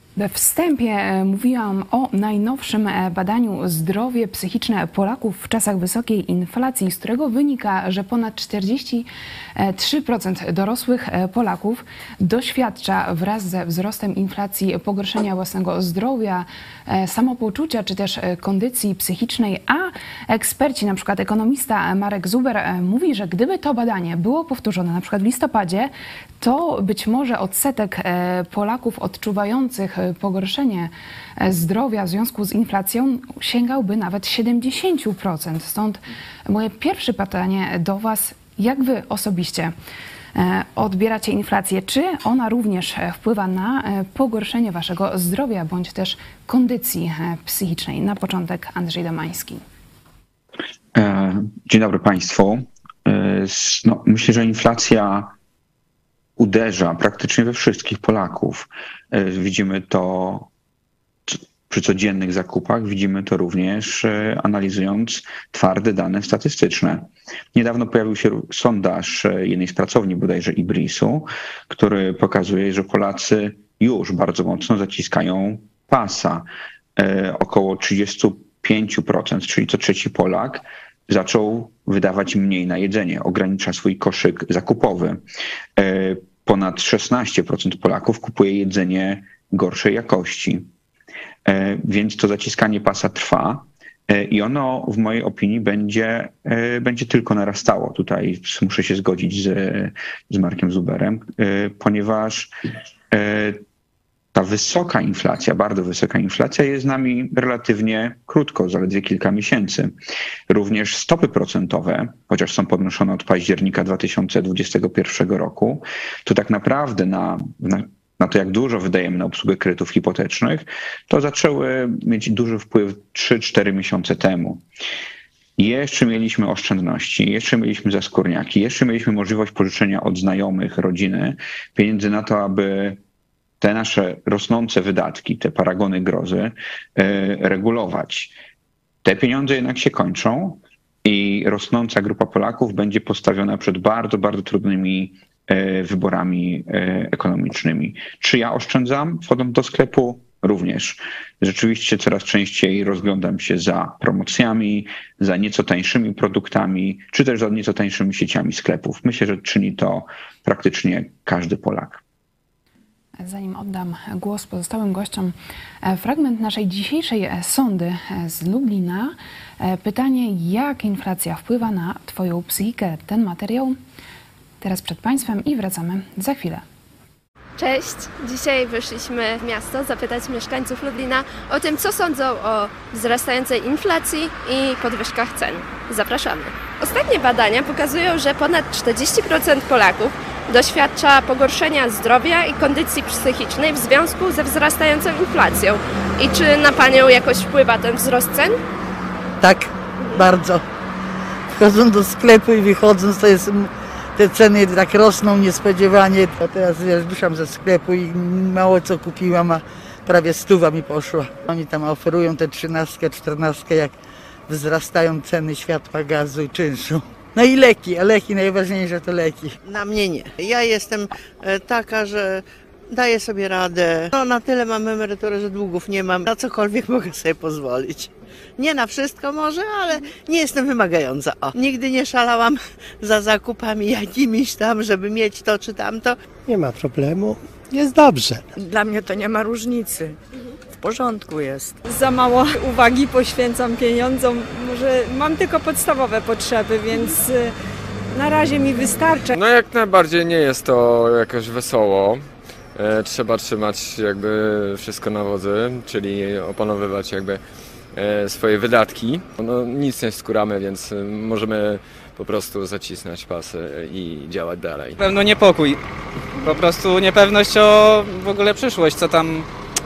We wstępie e, mówiłam o najnowszym e, badaniu zdrowie psychiczne Polaków w czasach wysokiej inflacji, z którego wynika, że ponad 43% dorosłych e, Polaków doświadcza wraz ze wzrostem inflacji pogorszenia własnego zdrowia, samopoczucia czy też kondycji psychicznej, a eksperci, na przykład ekonomista Marek Zuber mówi, że gdyby to badanie było powtórzone na przykład w listopadzie, to być może odsetek Polaków odczuwających pogorszenie zdrowia w związku z inflacją sięgałby nawet 70%. Stąd moje pierwsze pytanie do Was, jak Wy osobiście e, odbieracie inflację? Czy ona również wpływa na e, pogorszenie Waszego zdrowia bądź też kondycji e, psychicznej? Na początek Andrzej Domański. Dzień dobry Państwu. No, myślę, że inflacja uderza praktycznie we wszystkich Polaków. E, widzimy to przy codziennych zakupach, widzimy to również e, analizując twarde dane statystyczne. Niedawno pojawił się sondaż e, jednej z pracowni bodajże Ibrisu, który pokazuje, że Polacy już bardzo mocno zaciskają pasa. Około 35%, czyli co trzeci Polak, zaczął wydawać mniej na jedzenie, ogranicza swój koszyk zakupowy ponad 16% Polaków kupuje jedzenie gorszej jakości. E, więc to zaciskanie pasa trwa e, i ono w mojej opinii będzie, e, będzie tylko narastało. Tutaj muszę się zgodzić z, z Markiem Zuberem, ponieważ ta wysoka inflacja, bardzo wysoka inflacja jest z nami relatywnie krótko, zaledwie kilka miesięcy. Również stopy procentowe, chociaż są podnoszone od października 2021 roku, to tak naprawdę na, na na to, jak dużo wydajemy na obsługę kredytów hipotecznych, to zaczęły mieć duży wpływ 3-4 miesiące temu. Jeszcze mieliśmy oszczędności, jeszcze mieliśmy zaskórniaki, jeszcze mieliśmy możliwość pożyczenia od znajomych, rodziny pieniędzy na to, aby te nasze rosnące wydatki, te paragony grozy e, regulować. Te pieniądze jednak się kończą i rosnąca grupa Polaków będzie postawiona przed bardzo, bardzo trudnymi e, wyborami e, ekonomicznymi. Czy ja oszczędzam wchodząc do sklepu? Również. Rzeczywiście coraz częściej rozglądam się za promocjami, za nieco tańszymi produktami, czy też za nieco tańszymi sieciami sklepów. Myślę, że czyni to praktycznie każdy Polak. Zanim oddam głos pozostałym gościom, e, fragment naszej dzisiejszej e, sądy e, z Lublina. Pytanie, jak inflacja wpływa na Twoją psychikę? Ten materiał teraz przed Państwem i wracamy za chwilę. Cześć! Dzisiaj wyszliśmy w miasto zapytać mieszkańców Lublina o tym, co sądzą o wzrastającej inflacji i podwyżkach cen. Zapraszamy. Ostatnie badania pokazują, że ponad 40% Polaków doświadcza pogorszenia zdrowia i kondycji psychicznej w związku ze wzrastającą inflacją. I czy na Panią jakoś wpływa ten wzrost cen? Tak, bardzo. Wchodząc do sklepu i wychodząc, to jest te ceny tak rosną niespodziewanie. A teraz wyszłam ze sklepu i mało co kupiłam, a prawie stuwa mi poszła. Oni tam oferują te trzynastkę, czternastkę, jak wzrastają ceny światła, gazu i czynszu. No i leki, a leki najważniejsze to leki. Na mnie nie. Ja jestem e, taka, że daję sobie radę. No na tyle mam emeryturę, że długów nie mam. Na cokolwiek mogę sobie pozwolić. Nie na wszystko może, ale nie jestem wymagająca. O. Nigdy nie szalałam za zakupami jakimiś tam, żeby mieć to czy tamto. Nie ma problemu, jest dobrze. Dla mnie to nie ma różnicy. W porządku jest. Za mało uwagi poświęcam pieniądzom. Może mam tylko podstawowe potrzeby, więc y, na razie mi wystarcza. No jak najbardziej nie jest to jakoś wesoło. E, Trzeba trzymać jakby wszystko na wodzy, czyli opanowywać jakby e, swoje wydatki. No nic nie skóramy, więc e, możemy po prostu zacisnąć pasy i działać dalej. pewno niepokój. Po prostu niepewność o w ogóle przyszłość, co tam,